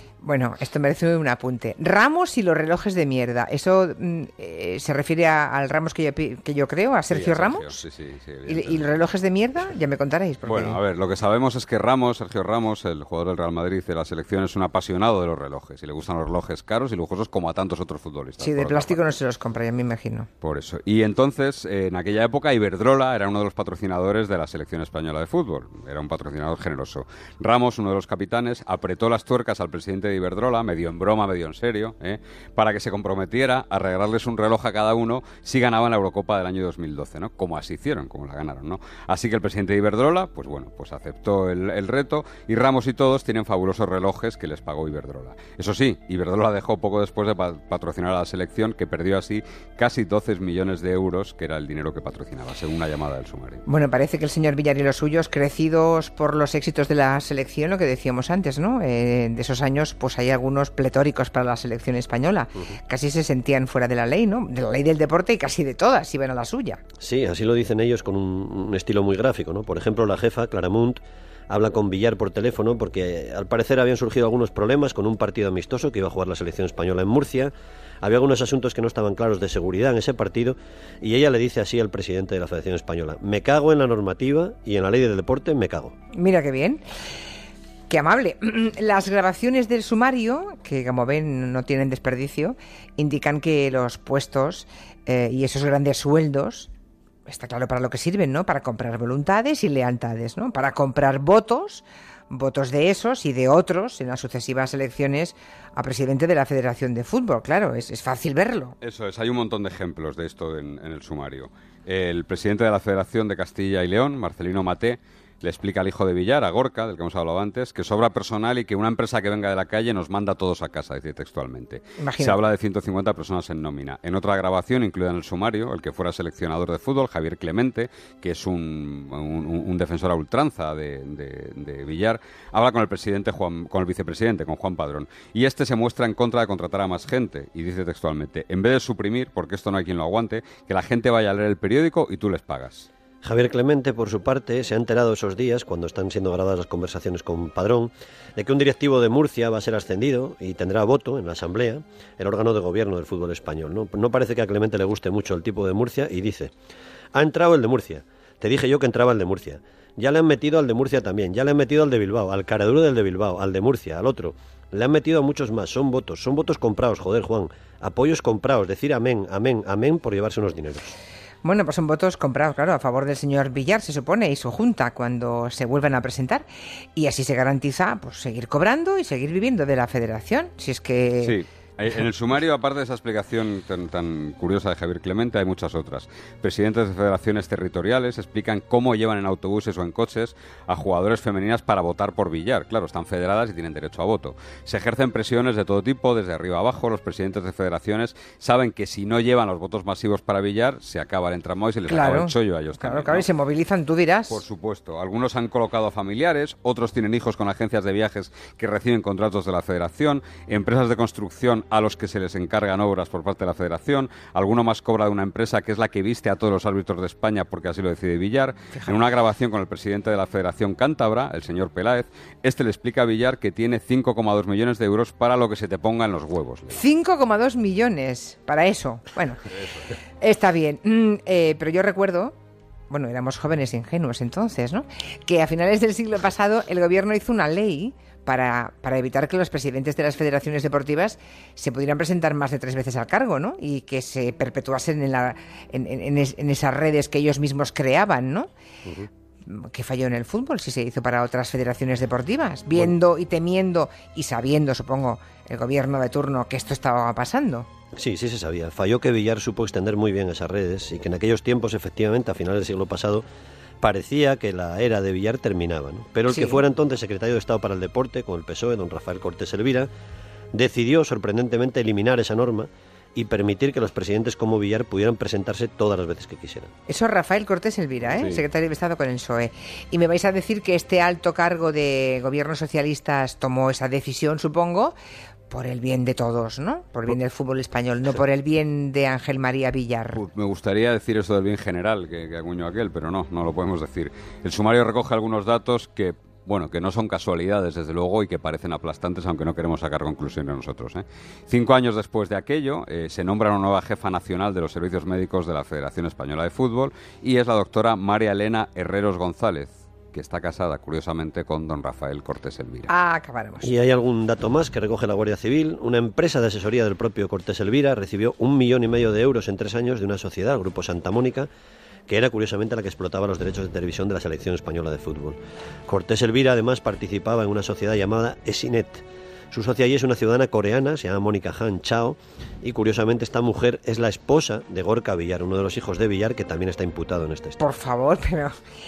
Bueno, esto merece un apunte. Ramos y los relojes de mierda. ¿Eso mm, eh, se refiere al Ramos que yo, que yo creo, a Sergio, Ramos? Sí, sí, sí, ¿Y, los relojes de mierda? Ya me contaréis. Bueno, a ver, lo que sabemos es que Ramos, Sergio Ramos, el jugador del Real Madrid de la selección, es un apasionado de los relojes y le gustan los relojes caros y lujosos como a tantos otros futbolistas. Sí, de plástico no se los compra, ya me imagino. Por eso. Y entonces, en aquella época, Iberdrola era uno de los patrocinadores de la selección española de fútbol. Era un patrocinador generoso. Ramos, uno de los capitanes, apretó las tuercas al presidente de Iberdrola, medio en broma, medio en serio, ¿eh? para que se comprometiera a regalarles un reloj a cada uno si ganaban la Eurocopa del año 2012, ¿no? Como así hicieron, como la ganaron, ¿no? Así que el presidente de Iberdrola, pues bueno, pues aceptó el, reto y Ramos y todos tienen fabulosos relojes que les pagó Iberdrola. Eso sí, Iberdrola dejó poco después de patrocinar a la selección, que perdió así casi 12 millones de euros, que era el dinero que patrocinaba, según una llamada del sumario. Bueno, parece que el señor Villar y los suyos, crecidos por los éxitos de la selección, lo que decíamos antes, ¿no? Eh, de esos años, pues hay algunos pletóricos para la selección española. Casi se sentían fuera de la ley, ¿no? De la ley del deporte y casi de todas iban a la suya. Sí, así lo dicen ellos con un, estilo muy gráfico, ¿no? Por ejemplo, la jefa, Clara Munt, habla con Villar por teléfono porque al parecer habían surgido algunos problemas con un partido amistoso que iba a jugar la selección española en Murcia. Había algunos asuntos que no estaban claros de seguridad en ese partido y ella le dice así al presidente de la Federación Española, me cago en la normativa y en la ley del deporte me cago. Mira qué bien. Qué amable. Las grabaciones del sumario, que como ven no tienen desperdicio, indican que los puestos eh, y esos grandes sueldos, está claro para lo que sirven, ¿no? Para comprar voluntades y lealtades, ¿no? Para comprar votos, votos de esos y de otros en las sucesivas elecciones a presidente de la Federación de Fútbol. Claro, es, fácil verlo. Eso es, hay un montón de ejemplos de esto en, en el sumario. El presidente de la Federación de Castilla y León, Marcelino Maté, le explica al hijo de Villar, a Gorka, del que hemos hablado antes, que sobra personal y que una empresa que venga de la calle nos manda a todos a casa, dice textualmente. Se habla de 150 personas en nómina. En otra grabación, incluida en el sumario, el que fuera seleccionador de fútbol, Javier Clemente, que es un, defensor a ultranza de, Villar, habla con el presidente Juan, con el vicepresidente, con Juan Padrón. Y este se muestra en contra de contratar a más gente y dice textualmente, en vez de suprimir, porque esto no hay quien lo aguante, que la gente vaya a leer el periódico y tú les pagas. Javier Clemente, por su parte, se ha enterado esos días, cuando están siendo grabadas las conversaciones con Padrón, de que un directivo de Murcia va a ser ascendido y tendrá voto en la Asamblea, el órgano de gobierno del fútbol español. No, no parece que a Clemente le guste mucho el tipo de Murcia y dice, ha entrado el de Murcia. Te dije yo que entraba el de Murcia. Ya le han metido al de Murcia también, ya le han metido al de Bilbao, al caraduro del de Bilbao, al de Murcia, al otro. Le han metido a muchos más, son votos, son votos comprados, joder Juan, apoyos comprados, decir amén, amén, amén por llevarse unos dineros. Bueno, pues son votos comprados, claro, a favor del señor Villar, se supone, y su junta cuando se vuelvan a presentar. Y así se garantiza pues seguir cobrando y seguir viviendo de la federación. Si es que. En el sumario, aparte de esa explicación tan, curiosa de Javier Clemente, hay muchas otras. Presidentes de federaciones territoriales explican cómo llevan en autobuses o en coches a jugadores femeninas para votar por billar. Claro, están federadas y tienen derecho a voto. Se ejercen presiones de todo tipo, desde arriba abajo. Los presidentes de federaciones saben que si no llevan los votos masivos para billar, se acaba el entramado y se les acaba el chollo a ellos claro, también. Claro, y se movilizan, tú dirás. Por supuesto. Algunos han colocado a familiares, otros tienen hijos con agencias de viajes que reciben contratos de la federación, empresas de construcción a los que se les encargan obras por parte de la Federación, alguno más cobra de una empresa que es la que viste a todos los árbitros de España porque así lo decide Villar. En una grabación con el presidente de la Federación Cántabra, el señor Peláez, este le explica a Villar que tiene 5,2 millones de euros para lo que se te ponga en los huevos. 5,2 millones para eso. Bueno, está bien. Mm, eh, pero yo recuerdo bueno, éramos jóvenes ingenuos entonces, ¿no? Que a finales del siglo pasado el gobierno hizo una ley para, evitar que los presidentes de las federaciones deportivas se pudieran presentar más de tres veces al cargo, ¿no? Y que se perpetuasen en, la, en, esas redes que ellos mismos creaban, ¿no? ¿Qué falló en el fútbol si se hizo para otras federaciones deportivas? Viendo y temiendo y sabiendo, supongo, el gobierno de turno que esto estaba pasando. Sí, sí se sabía. Falló que Villar supo extender muy bien esas redes y que en aquellos tiempos, efectivamente, a finales del siglo pasado, parecía que la era de Villar terminaba. Pero el que fuera entonces secretario de Estado para el Deporte, con el PSOE, don Rafael Cortés Elvira, decidió sorprendentemente eliminar esa norma y permitir que los presidentes como Villar pudieran presentarse todas las veces que quisieran. Eso es Rafael Cortés Elvira, ¿eh? secretario de Estado con el PSOE. Y me vais a decir que este alto cargo de gobiernos socialistas tomó esa decisión, supongo, por el bien de todos, ¿no? Por el bien del fútbol español, no por el bien de Ángel María Villar. me gustaría decir eso del bien general que, que acuñó aquel, pero no, no lo podemos decir. El sumario recoge algunos datos que bueno, que no son casualidades, desde luego, y que parecen aplastantes, aunque no queremos sacar conclusiones nosotros. ¿eh? Cinco años después de aquello, eh, se nombra una nueva jefa nacional de los servicios médicos de la Federación Española de Fútbol y es la doctora María Elena Herreros González que está casada, curiosamente, con don Rafael Cortés Elvira. Ah, acabaremos. Y hay algún dato más que recoge la Guardia Civil. Una empresa de asesoría del propio Cortés Elvira recibió un millón y medio de euros en tres años de una sociedad, el Grupo Santa Mónica, que era curiosamente la que explotaba los derechos de televisión de la selección española de fútbol. Cortés Elvira además participaba en una sociedad llamada Esinet su socia allí es una ciudadana coreana, se llama Mónica Han Chao, y curiosamente esta mujer es la esposa de Gorka Villar, uno de los hijos de Villar que también está imputado en historia. Por favor, pero